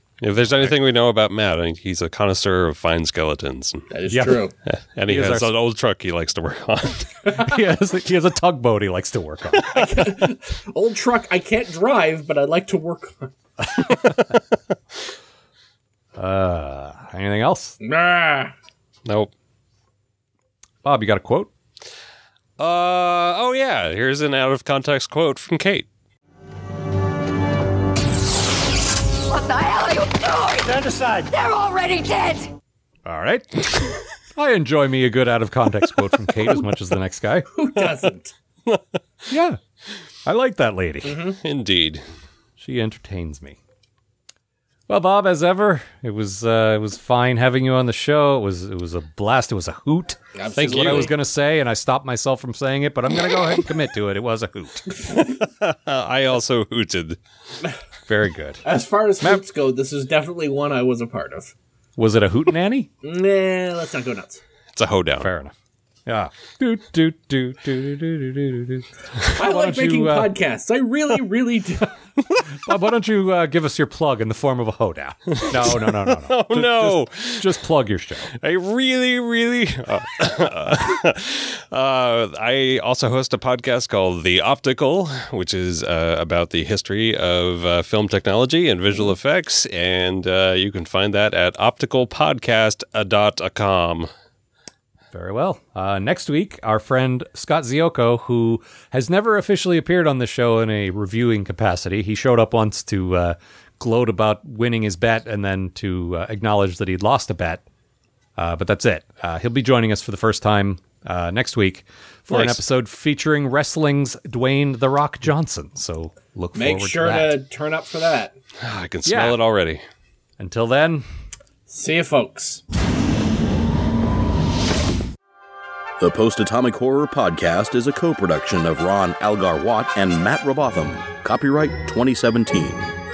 If there's anything we know about Matt, I mean, he's a connoisseur of fine skeletons, eh, That is Yeah. true. and he, He is has our- an old truck he likes to work on. he, has, he has a tugboat he likes to work on. Old truck, I can't drive, but I like to work on. Anything else, Ah. nope. Bob? You got a quote? Uh oh yeah. Here's an out of context quote from Kate. What the hell are you doing? Stand aside. They're already dead. All right. I enjoy me a good out of context quote from Kate as much as the next guy. Who doesn't? Yeah, I like that lady. Indeed. She entertains me. Well, Bob, as ever, it was uh, it was fine having you on the show. It was it was a blast. It was a hoot. Thank Is what I was going to say, and I stopped myself from saying it, but I'm going to go ahead and commit to it. It was a hoot. Uh, I also hooted. Very good. As far as hoots go, this is definitely one I was a part of. Was it a hoot nanny? Nah, let's not go nuts. It's a hoedown. Fair enough. Yeah. Do, do, do, do, do, do, do, do, do. I like don't you, making uh, podcasts. I really, really do. Bob, why don't you uh, give us your plug in the form of a hoedown? No, no, no, no, no. Oh no! Just, just plug your show. I really, really. uh, uh, I also host a podcast called The Optical, which is uh, about the history of uh, film technology and Mm. visual effects, and uh, you can find that at opticalpodcast.com. Very well. Uh, next week, our friend Scott Zioko, who has never officially appeared on the show in a reviewing capacity, he showed up once to uh, gloat about winning his bet and then to uh, acknowledge that he'd lost a bet. Uh, but that's it. Uh, he'll be joining us for the first time uh, next week for an Nice. episode featuring wrestling's Dwayne The Rock Johnson. So look Make forward sure to that. to turn up for that. Ah, I can smell Yeah. it already. Until then, See you, folks. The Post Atomic Horror Podcast is a co production of Ron Algar Watt and Matt Robotham. Copyright 2017.